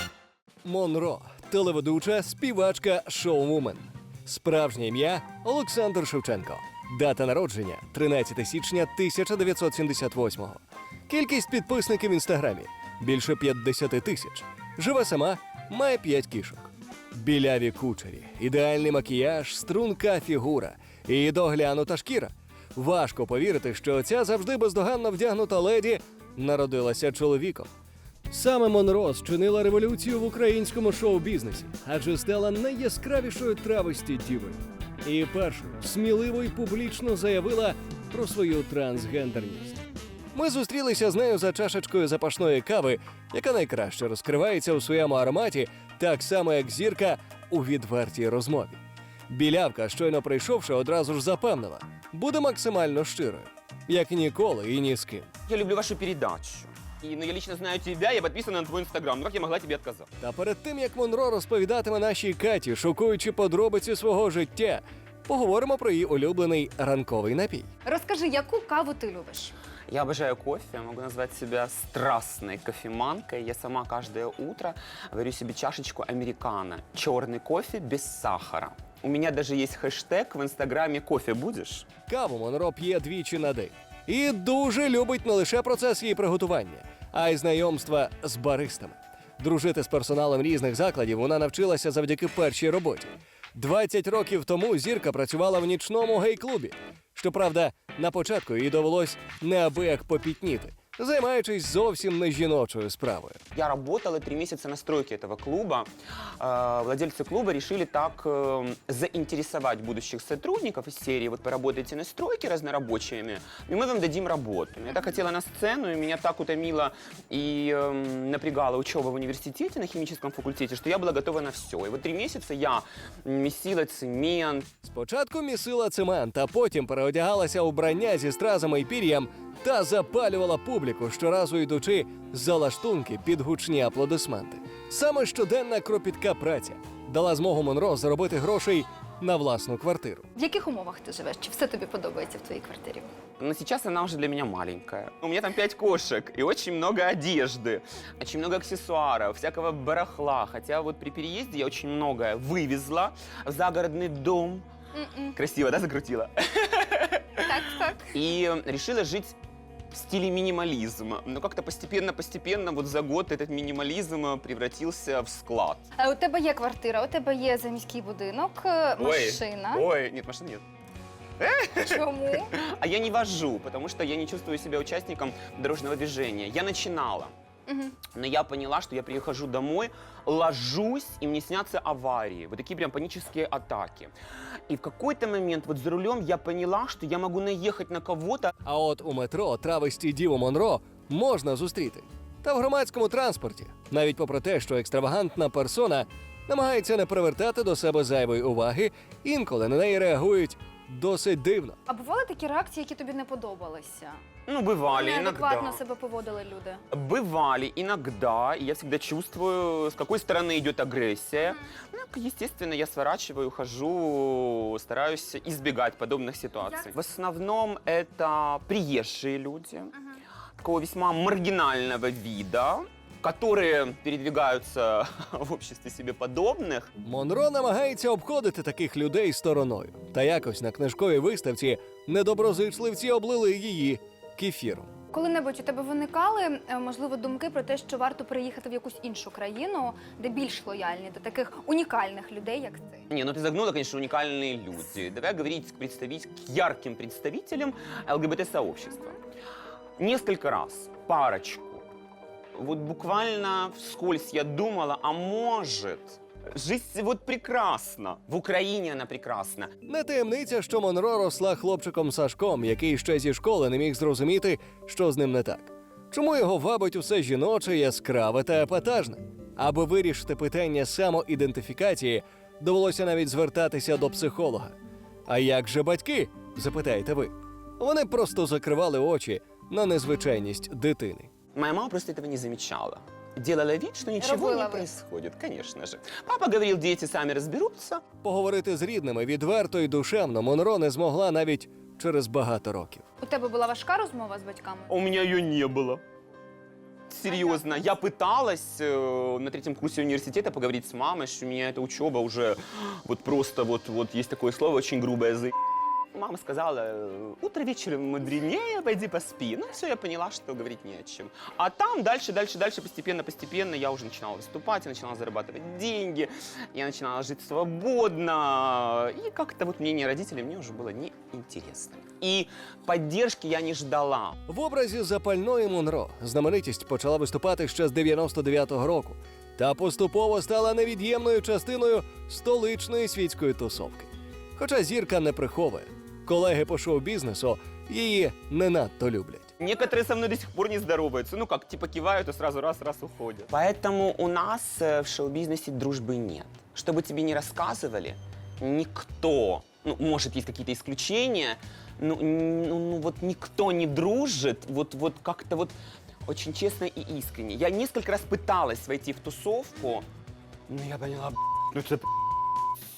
Монро, телеведуча, співачка, шоумумен. Справжнє ім'я Олександр Шевченко. Дата народження 13 січня 1978. Кількість підписників в інстаграмі більше 50 тисяч. Живе сама, має 5 кішок. Біляві кучері, ідеальний макіяж, струнка фігура і доглянута шкіра. Важко повірити, що ця завжди бездоганно вдягнута леді народилася чоловіком. Саме Монро зчинила революцію в українському шоу-бізнесі, адже стала найяскравішою травості дівою. І першою сміливо й публічно заявила про свою трансгендерність. Ми зустрілися з нею за чашечкою запашної кави, яка найкраще розкривається у своєму ароматі, так само як зірка у відвертій розмові. Білявка, щойно прийшовши, одразу ж запевнила, буде максимально щирою, як ніколи і ні з ким. Я люблю вашу передачу. И, ну, я лично знаю тебя, я подписана на твой инстаграм. Ну как я могла тебе отказать? Та перед тим як Монро розповідатиме нашій Каті, шокуючи подробиці свого життя, поговоримо про її улюблений ранковий напій. Розкажи, яку каву ти любиш? Я обожаю кофе, могу назвать себя страстной кофеманкой. Я сама каждое утро варю себе чашечку американо. Черный кофе без сахара. У меня даже есть хэштег в инстаграме «Кофе будешь?». Каву Монро п'є двічі на день. І дуже любить не лише процес її приготування, а й знайомства з баристами. Дружити з персоналом різних закладів вона навчилася завдяки першій роботі. 20 років тому зірка працювала в нічному гей-клубі. Щоправда, на початку їй довелось неабияк попітніти, займаючись зовсім не жіночою справою. Я работала три месяца на стройке этого клуба. Э, Владельцы клуба решили так э, заинтересовать будущих сотрудников из серии «Вот поработайте на стройке разнорабочими, и мы вам дадим работу». Я так хотела на сцену, и меня так утомило и эм, напрягала учеба в университете на химическом факультете, что я была готова на все. И вот три месяца я месила цемент, Спочатку місила цемент, а потім переодягалася у брання зі стразами і пір'ям та запалювала публіку. публіку, щоразу йдучи за лаштунки під гучні аплодисменти. Саме щоденна кропітка праця дала змогу Монро заробити грошей на власну квартиру. В яких умовах ти живеш? Чи все тобі подобається в твоїй квартирі? Но сейчас она уже для меня маленькая. У меня там пять кошек и очень много одежды, очень много аксессуаров, всякого барахла. Хотя вот при переезде я очень многое вывезла в загородный дом. М-м. Красиво, да, закрутила? Так, так. И решила жить в стиле минимализм. Но как-то постепенно-постепенно вот за год этот минимализм превратился в склад. А у тебе є квартира, у тебе є заміський будинок, е, машина. Ой, нет, машины нет. Чому? А я не вожу, потому что я не чувствую себя участником дорожного движения. Я начинала. Мгм. Но я поняла, что я прихожу домой, ложусь, и мне снятся аварии. Вот такие прям панические атаки. И в какой-то момент вот за рулем я поняла, что я могу наехать на кого-то. А от у метро травесті Діву Монро можна зустріти. Та в громадському транспорті, навіть попри те, що екстравагантна персона намагається не привертати до себе зайвої уваги, інколи на неї реагують досить дивно. А бували такі реакції, які тобі не подобалися? Ну, бывали Неадекватно себе поводили люди. Бывали иногда. и Я всегда чувствую, з какой сторони йде агресія. Ну, естественно, я сворачиваю, хожу, стараюсь избегать подобных ситуаций. В основному это приезжие люди. Такого весьма маргинального вида которые передвигаются в обществе собі подобних. Монро намагається обходити таких людей стороною. Та якось на книжковій виставці недоброзичливці облили її кефіром. Коли-небудь у тебе виникали е, можливо думки про те, що варто приїхати в якусь іншу країну, де більш лояльні до таких унікальних людей, як ти? ні, ну ти загнула, конечно, унікальні люди. Давай говорить представіть ярким представителям ЛГБТ-сообщества. Несколько раз парочку Вот буквально вскользь я думала, а может, жизнь вот прекрасна. В Украине она прекрасна. Не таємниця, що Монро росла хлопчиком Сашком, який ще зі школи не міг зрозуміти, що з ним не так. Чому його вабить усе жіноче, яскраве та епатажне? Аби вирішити питання самоідентифікації, довелося навіть звертатися до психолога. А як же батьки? запитаєте ви. Вони просто закривали очі на незвичайність дитини. Моя мама просто этого не замечала. Делала вид, что ничего Робила не ви. конечно же. Папа говорил, дети сами разберутся. Поговорити з рідними відверто і душевно Монро не змогла навіть через багато років. У тебе була важка розмова з батьками? У меня ее не было. Серьезно, я пыталась э, е, на третьем курсе университета поговорить с мамой, что у меня эта учеба уже вот просто вот, вот есть такое слово, очень грубое за мама сказала, утро вечером мудренее, пойди поспи. Ну, все, я поняла, что говорить не о чем. А там дальше, дальше, дальше, постепенно, постепенно я уже начинала выступать, я начинала зарабатывать деньги, я начинала жить свободно. И как-то вот мнение родителей мне уже было неинтересно. І поддержки я не ждала. В образі запальної Монро знаменитість почала виступати ще з 99-го року та поступово стала невід'ємною частиною столичної світської тусовки. Хоча зірка не приховує, колеги по шоу-бізнесу її не надто люблять. Некоторые со мной до сих пор не здороваются. Ну как, типа кивают и сразу раз-раз уходят. Поэтому у нас э, в шоу-бизнесе дружбы нет. Чтобы тебе не рассказывали, никто, ну, может, есть какие-то исключения, ну, но ну, ну, вот никто не дружит, вот, вот как-то вот очень честно и искренне. Я несколько раз пыталась войти в тусовку, но я поняла, «Б***ь, ну это